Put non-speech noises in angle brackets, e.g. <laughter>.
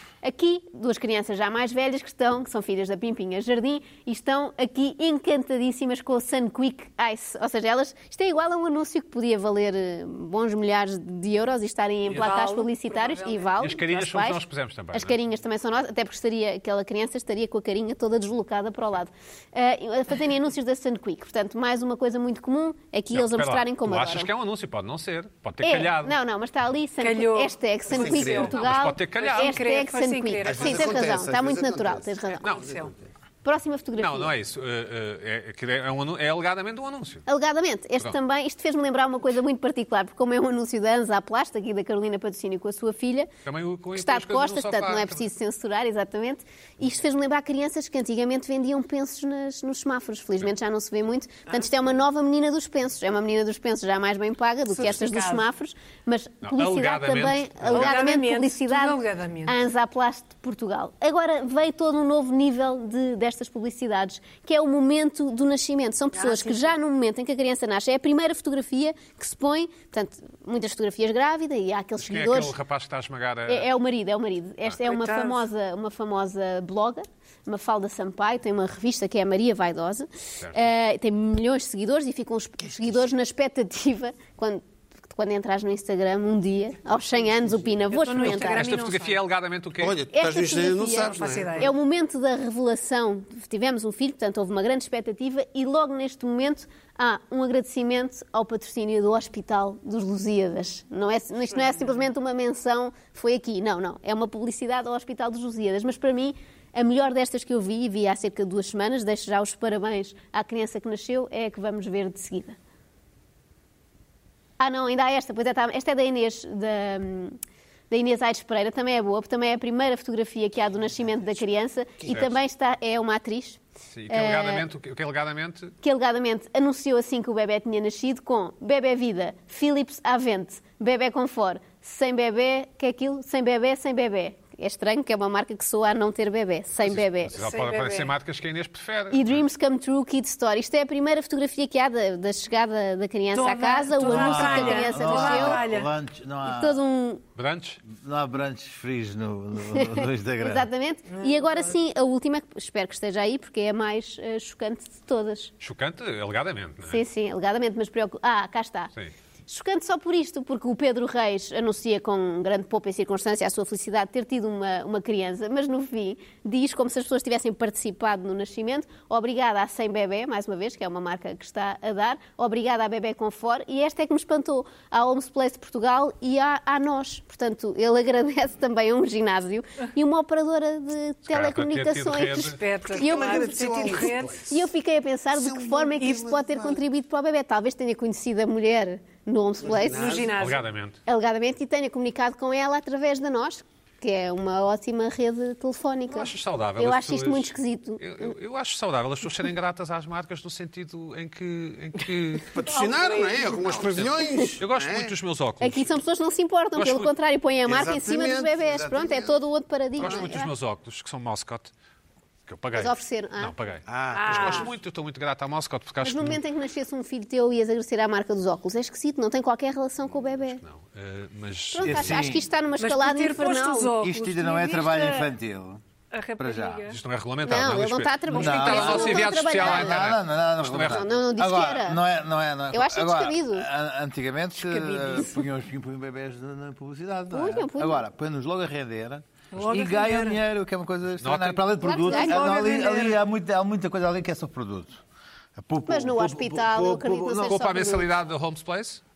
Aqui, duas crianças já mais velhas que estão, que são filhas da Pimpinha Jardim, e estão aqui encantadíssimas com o Sun Quick Ice. Ou seja, elas, isto é igual a um anúncio que podia valer eh, bons milhares de euros e estarem em placares vale, publicitários e provavelmente. E vale. as carinhas para os somos pais. nós que pusemos também, As não é? carinhas também são nós, até porque estaria, aquela criança estaria com a carinha toda deslocada para o lado. Eh, a fazerem anúncios da Sun Quick. Portanto, mais uma coisa muito comum, aqui Não, eles a espera lá. mostrarem como Tu adoram. achas que é um anúncio, pode não ser, pode ter É, calhado. Não, não, mas está ali é Sun Calhou. hashtag Sun Quick querer. Portugal. Não, mas pode ter calhado. Sem querer, Hashtag foi sem Sun sem querer. comigo. Às Sim, vezes tens acontece, razão. às Está vezes muito natural, acontece. tens razão. Não. Aconteceu. Próxima fotografia. Não, não é isso. É, é, é que é um anu- é alegadamente um anúncio. Alegadamente, este Perdão. também, isto fez-me lembrar uma coisa muito particular, porque como é um anúncio da Anza à Plasta, aqui da Carolina Patrocínio com a sua filha, Também o- com que está as de coisas costas, no portanto sofá, não é também. preciso censurar, exatamente. E isto fez-me lembrar crianças que antigamente vendiam pensos nas- nos semáforos, felizmente já não se vê muito. Portanto, isto é uma nova menina dos pensos, é uma menina dos pensos já mais bem paga do que estas dos Sofisticado. semáforos, mas Não, publicidade também, alegadamente. alegadamente Alegadamente, publicidade, tudo alegadamente. à Anza à Plast de Portugal. Agora veio todo um novo nível de- destas publicidades, que é o momento do nascimento. Ah, São pessoas que já no momento em que a criança nasce, é a primeira fotografia que se põe, portanto, muitas fotografias grávida e há aqueles Quem é seguidores. aquele rapaz que está a esmagar a... É, é o marido, é o marido. Esta é uma Ah, Coitado. famosa, uma famosa bloga, Mafalda Sampaio, tem uma revista que é a Maria Vaidosa, eh, tem milhões de seguidores e ficam os os seguidores na expectativa <laughs> quando, quando entras no Instagram um dia, aos 100 anos, o Pina, vou tô no experimentar. Instagram Esta mim não fotografia sei. é alegadamente o quê? Olha, tu Esta estás no Instagram e não fotografia- sabes, não Faço é? ideia. É o momento da revelação. Tivemos um filho, portanto, houve uma grande expectativa e logo neste momento há um agradecimento ao patrocínio do Hospital dos Lusíadas. Não é, isto não é simplesmente uma menção, foi aqui. Não, não. É uma publicidade ao Hospital dos Lusíadas. Mas para mim, a melhor destas que eu vi, e vi há cerca de duas semanas, deixo já os parabéns à criança que nasceu, é a que vamos ver de seguida. Ah, não, ainda há esta. Pois é, tá- esta é da Inês, da, da Inês Aires Pereira. Também é boa, porque também é a primeira fotografia que há do nascimento da criança. E também está, é uma atriz Sim, que é eh, alegadamente... o que- o que alegadamente... que alegadamente anunciou assim que o bebê tinha nascido com bebê vida, Philips Avente, bebê Confort, sem bebê, que é aquilo? Sem bebê, sem bebê. É estranho que é uma marca que soa a não ter bebê, sem bebê. Mas é ela Sem pode bebê. aparecer marcas que a Inês prefere. E Dreams Come True Kid Story. Isto é a primeira fotografia que há da, da chegada da criança à Toda- casa, o toda a anúncio que a tralha, criança toda a nasceu. tralha. há lunch, não há, e Todo um, Branches? não há brunches frios no, no, no Instagram. Exatamente. E agora sim, a última, que espero que esteja aí, porque é a mais eh, chocante de todas. Chocante, alegadamente, não é? Sim, sim, alegadamente, mas preocupa. Ah, cá está. Sim. Chocante só por isto, porque o Pedro Reis anuncia com grande poupa e circunstância a sua felicidade de ter tido uma, uma criança, mas no fim diz como se as pessoas tivessem participado no nascimento. Obrigada à Sem Bebé, mais uma vez, que é uma marca que está a dar. Obrigada à Bebé Confort. E esta é que me espantou. À Homes Place de Portugal e à, à nós. Portanto, ele agradece <laughs> também a um ginásio e uma operadora de calhar para ter tido telecomunicações. rede. Espeta, E eu- claro, de sentido de rede. E eu fiquei a pensar de Isso é que um forma é que bom isto pode ter tema. contribuído para o bebê. Talvez tenha conhecido a mulher no Homes Place, No ginásio. Alegadamente. alegadamente, e tenha comunicado com ela através da nós, que é uma ótima rede telefónica. Eu acho saudável. Eu as acho isto pessoas- muito esquisito. Eu, eu- eu acho saudável as pessoas serem gratas às marcas no sentido em que. Em que... <laughs> Patrocinar, não é? Alguns pavilhões. Eu gosto não é? muito dos meus óculos. Aqui são pessoas que não se importam, Gosto pelo muito- contrário, põem a marca em cima dos Exatamente, bebés. Pronto, é exatamente. todo o outro paradigma. Gosto muito dos meus óculos, que são Mousecot, que eu paguei. é? Mas ofereceram, ah. Não, paguei. Ah. Mas gosto muito, eu estou muito grato à Mousecot, porque Mas acho no que. momento em que nascesse um filho teu, ias agradecer à marca dos óculos. É esquisito, não tem qualquer relação com o bebê. Não, eh, mas. Pronto, acho, Sim. acho que isto está É numa assim, Mas por escalada ter posto os infernal. óculos. Isto ainda não tinha é visto trabalho a- infantil. A Para já. rapariga. Isto não é regulamentado. Não, Luís ele não está a Pedro? trabalhar. Não, parece que não, não se está a enviados social à trabalhar. internet. Não, não, não, não, Isto não é Não, não disse que Agora, era. Não é, não é, não é. Eu acho Agora, descabido. a- Antigamente Descabido eh, isso. punham, os- punham bebés na na publicidade. não é? Punham, punham. Agora, põe-nos logo a render Logo e a ganham render. dinheiro, que é uma coisa extraordinária. Notem- Para além de Claro que produto, ganham. ali, Logo a ali vender. há, muita, há muita coisa ali que é só produto. Poupa- Mas no poupa- hospital, eu acredito que não poupa- seja Poupa só a mensalidade da Homes Place?